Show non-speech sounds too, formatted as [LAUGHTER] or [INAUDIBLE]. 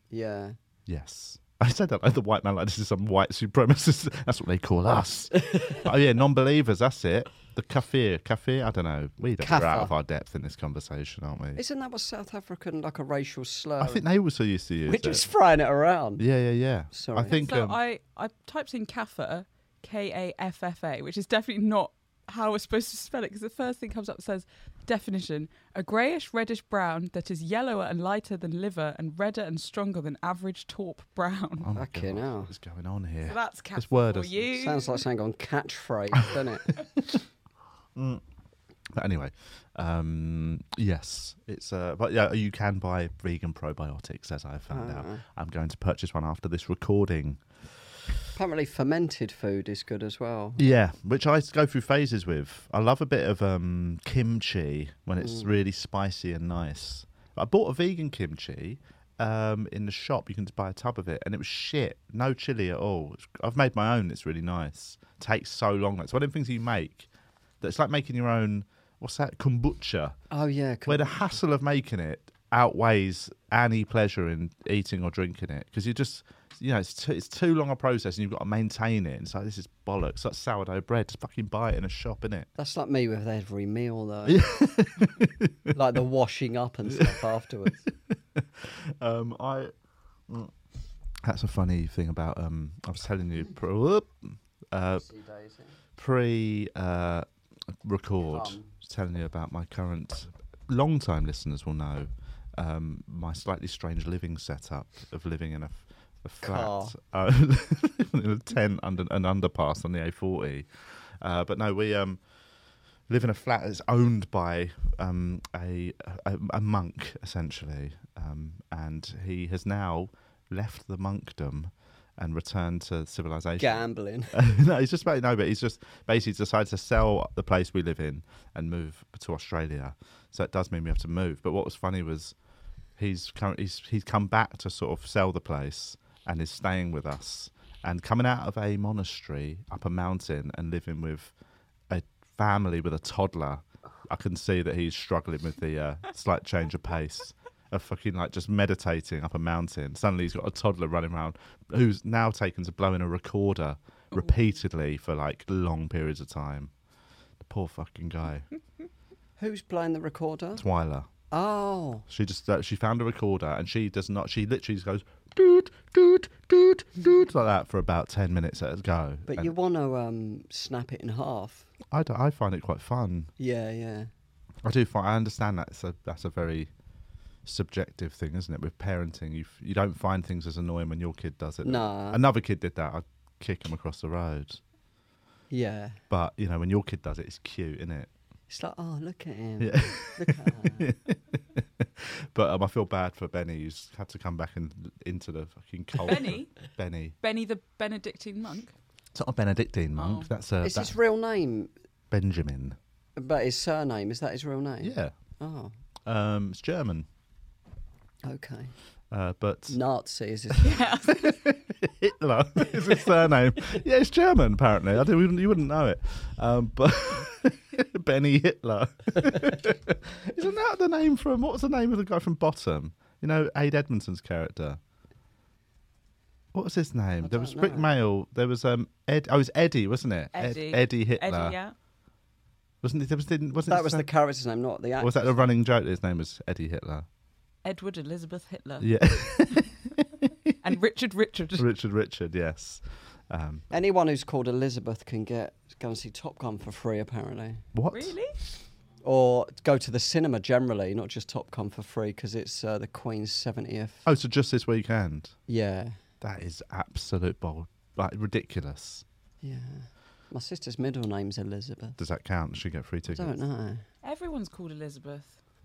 Yeah. Yes. [LAUGHS] I said that like the white man, like this is some white supremacist. [LAUGHS] That's what they [LAUGHS] call us. oh, yeah, non believers, that's it. The kafir, kafir, I don't know. We don't, we're out Kafir. of our depth in this conversation, aren't we? Isn't that what South African like a racial slur? I think they also used to use um, We're it. just frying it around. Yeah, yeah, yeah. Sorry. I think. So um, I, I typed in kaffa, K A F F A, which is definitely not how we're supposed to spell it because the first thing comes up says definition a greyish reddish brown that is yellower and lighter than liver and redder and stronger than average taupe brown. oh my Fucking God, hell. What's going on [LAUGHS] here? So that's kaffa This word for is- you. Sounds like something on catchphrase, doesn't [LAUGHS] it? But anyway, um, yes, it's. Uh, but yeah, you can buy vegan probiotics, as I found out. Uh. I'm going to purchase one after this recording. Apparently, fermented food is good as well. Yeah, which I go through phases with. I love a bit of um, kimchi when it's really spicy and nice. I bought a vegan kimchi um, in the shop. You can just buy a tub of it, and it was shit. No chili at all. It's- I've made my own. It's really nice. takes so long. It's one of the things you make that's like making your own. What's that kombucha? Oh yeah, Where the hassle of making it outweighs any pleasure in eating or drinking it because you just you know it's too, it's too long a process and you've got to maintain it. It's like this is bollocks. That's sourdough bread. Just fucking buy it in a shop, innit? that's like me with every meal though. [LAUGHS] like the washing up and [LAUGHS] stuff afterwards. Um, I. mm. That's a funny thing about um. I was telling [LAUGHS] you pre whoop, uh, pre uh, record. I was telling you about my current long time listeners will know um, my slightly strange living setup of living in a, f- a Car. flat uh, [LAUGHS] living in a tent under an underpass on the A40. Uh, but no, we um live in a flat that's owned by um, a, a a monk essentially, um, and he has now left the monkdom and returned to civilization. Gambling. [LAUGHS] no, he's just about no, but he's just basically decided to sell the place we live in and move to Australia. So it does mean we have to move. But what was funny was he's currently he's, he's come back to sort of sell the place and is staying with us and coming out of a monastery up a mountain and living with a family with a toddler. I can see that he's struggling with the uh, slight change of pace. are fucking like just meditating up a mountain. Suddenly he's got a toddler running around who's now taken to blowing a recorder repeatedly for like long periods of time. The poor fucking guy. Who's playing the recorder? Twyla. Oh, She just uh, she found a recorder and she does not. She literally just goes doot doot doot doot like that for about ten minutes at a go. but And you want to um, snap it in half. I, d- I find it quite fun. Yeah, yeah. I do find I understand that's a that's a very subjective thing, isn't it? With parenting, you f- you don't find things as annoying when your kid does it. Nah. another kid did that. I'd kick him across the road. Yeah. But you know when your kid does it, it's cute, isn't it? It's like, oh, look at him. Yeah. Look at her. But um, I feel bad for Benny, who's had to come back and into the fucking cold. Benny? Benny. Benny the Benedictine monk. It's not a Benedictine monk. Oh. That's a It's that's his real name, Benjamin. but his surname, is that his real name? Yeah. Oh, Um, it's German, [LAUGHS] okay. uh, but Nazi is his. [LAUGHS] Hitler is his surname. Yeah, it's German apparently. I didn't, you wouldn't- you wouldn't know it, um, but [LAUGHS] Benny Hitler. [LAUGHS] Isn't that the name from what was the name of the guy from Bottom? You know, Aid Edmonton's character. What was his name? There was don't Rick know. Mail. There was um Ed. Oh, it was Eddie, wasn't it? Ed- Eddie. Eddie Hitler. Eddie, yeah. Wasn't it? There was, didn't, wasn't that it was some- the character's name, not the or actor. was that the running joke that his name was Eddie Hitler? Edward Elizabeth Hitler. Yeah, [LAUGHS] And Richard Richard. Richard Richard. Yes. Um, Anyone who's called Elizabeth can get go and see Top Gun for free, apparently, what? Really? or go to the cinema generally, not just Top Gun for free, because it's uh, the Queen's seventieth. Oh, so just this weekend. Yeah, That is absolute bold, like ridiculous. yeah. My sister's middle name's Elizabeth. Does that count? Should get free I tickets. don't know. Everyone's called Elizabeth.